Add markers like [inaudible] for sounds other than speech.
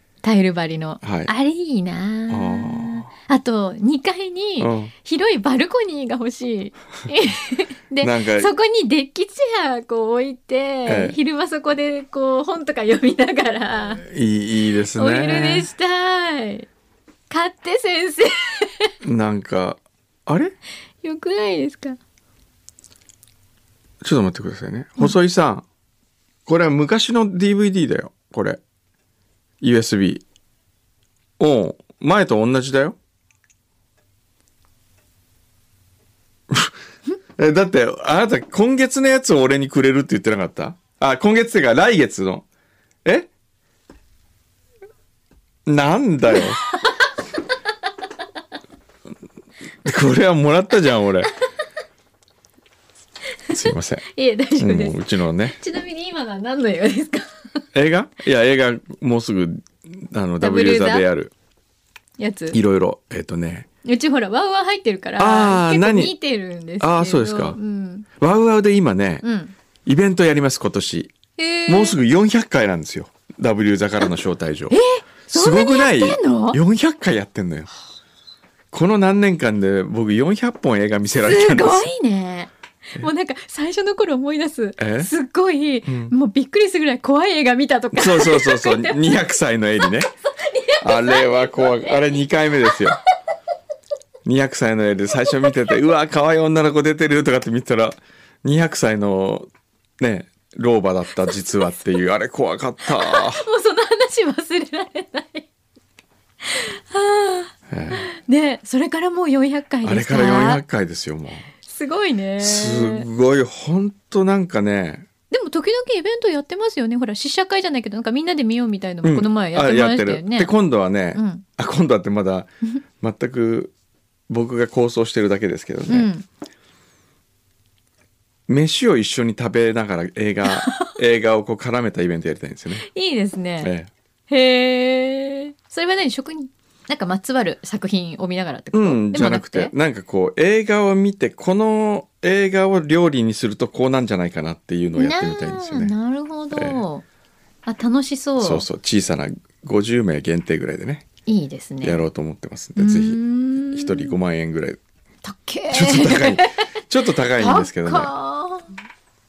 タイル張りの、はいあれいいなあと2階にうん広いバルコニーが欲し [laughs] いでなんかそこにデッキチェアこう置いて、ええ昼間そこでこう本とか読みながらいいいいですねお昼寝したい買って先生なんかあれよくないですかちょっと待ってくださいね。細井さん、これは昔の DVD だよ。これ。USB。おう前と同じだよ。 [laughs] えだって、あなた今月のやつを俺にくれるって言ってなかったあ、今月っていうか来月の。えなんだよ。 [laughs] これはもらったじゃん、俺。すいません。いえ大丈夫でもす、ううちのねちなみに今のは何の映画ですか映画いや映画もうすぐあの W W 座座でやるやついろいろえっ、とねうちほらワウワウ入ってるからあー結構何見てるんですけどあーそうですうかん、ワウワウで今ね、うんイベントやります今年へーもうすぐ400回なんですよ W 座からの招待状そんなにやってんの ?400 回やってんのよこの何年間で僕400本映画見せられたすんですごいね。もうなんか最初の頃思い出すえ。すっごい、んもうびっくりするぐらい怖い映画見たとか。そうそうそうそう [laughs] 200歳のエリねあれは怖いあれ2回目ですよ200歳のエリで最初見ててうわ可愛い女の子出てるとかって見てたら200歳のね老婆だった実はっていうあれ怖かった、もうその話忘れられない。えね、それからもう400回えあでれすか。から400回ですよもうすごいね。すごいほんとなんかねでも時々イベントやってますよね。ほら試写会じゃないけど、なんかみんなで見ようみたいのもこの前やってましたよあやね。で今度はね、うんあ今度はってまだ全く僕が構想してるだけですけどね、うん、飯を一緒に食べながら [laughs] 映画映画をこう絡めたイベントやりたいんですよね。いいですね。ええへえ。それは何職人なんかまつわる作品を見ながらってこと、うん、でじもゃなくてなんかこう映画を見てこの映画を料理にするとこうなんじゃないかなっていうのをやってみたいんですよね。なあなるほど。ええあ楽しそうそうそう小さな50名限定ぐらいでねいいですね。やろうと思ってますんでぜひうーん1人5万円ぐらいたっけーちょっと高 [laughs] いちょっと高いんですけどね。高